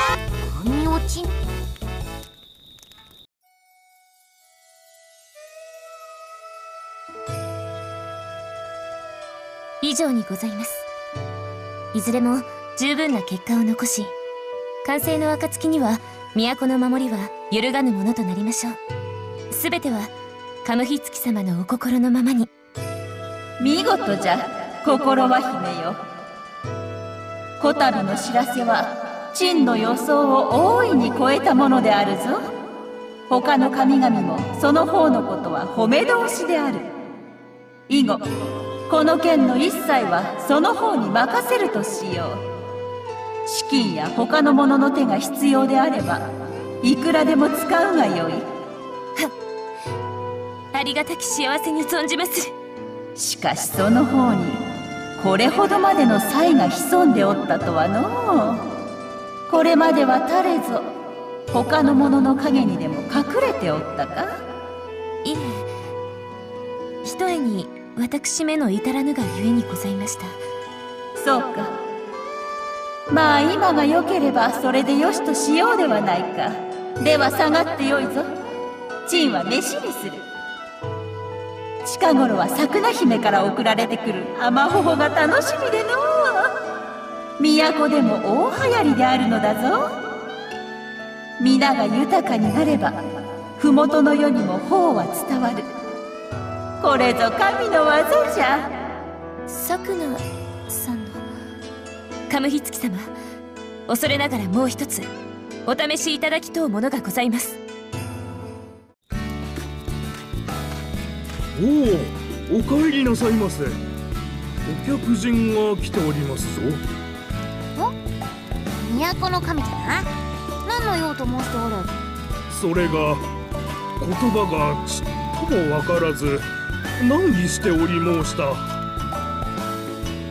神落ち以上にございます。いずれも十分な結果を残し完成の暁には都の守りは揺るがぬものとなりましょう。全てはカムヒツキ様のお心のままに。見事じゃ心は姫よ。こたびの知らせは陳の予想を大いに超えたものであるぞ。他の神々もその方のことは褒め通しである。以後この件の一切はその方に任せるとしよう。資金や他の者の手が必要であればいくらでも使うがよい。ありがたき幸せに存じます。しかしその方にこれほどまでの才が潜んでおったとはのう。これまでは誰ぞ他の者の陰にでも隠れておったか？いえひとえに私めの至らぬがゆえにございました。そうか。まあ今が良ければそれでよしとしようではないか。では下がってよいぞ。陳は飯にする。近頃は桜姫から送られてくる甘ほほが楽しみでのう。都でも大流行りであるのだぞ。皆が豊かになれば麓の世にも法は伝わる。これぞ神の技じゃ。さくなさんのカムヒツキ様恐れながらもう一つお試しいただきとうものがございます。おおお帰りなさいませ。お客人が来ておりますぞ。都の神じゃな何の用と申しておる？それが言葉がちっともわからず難儀しており申した？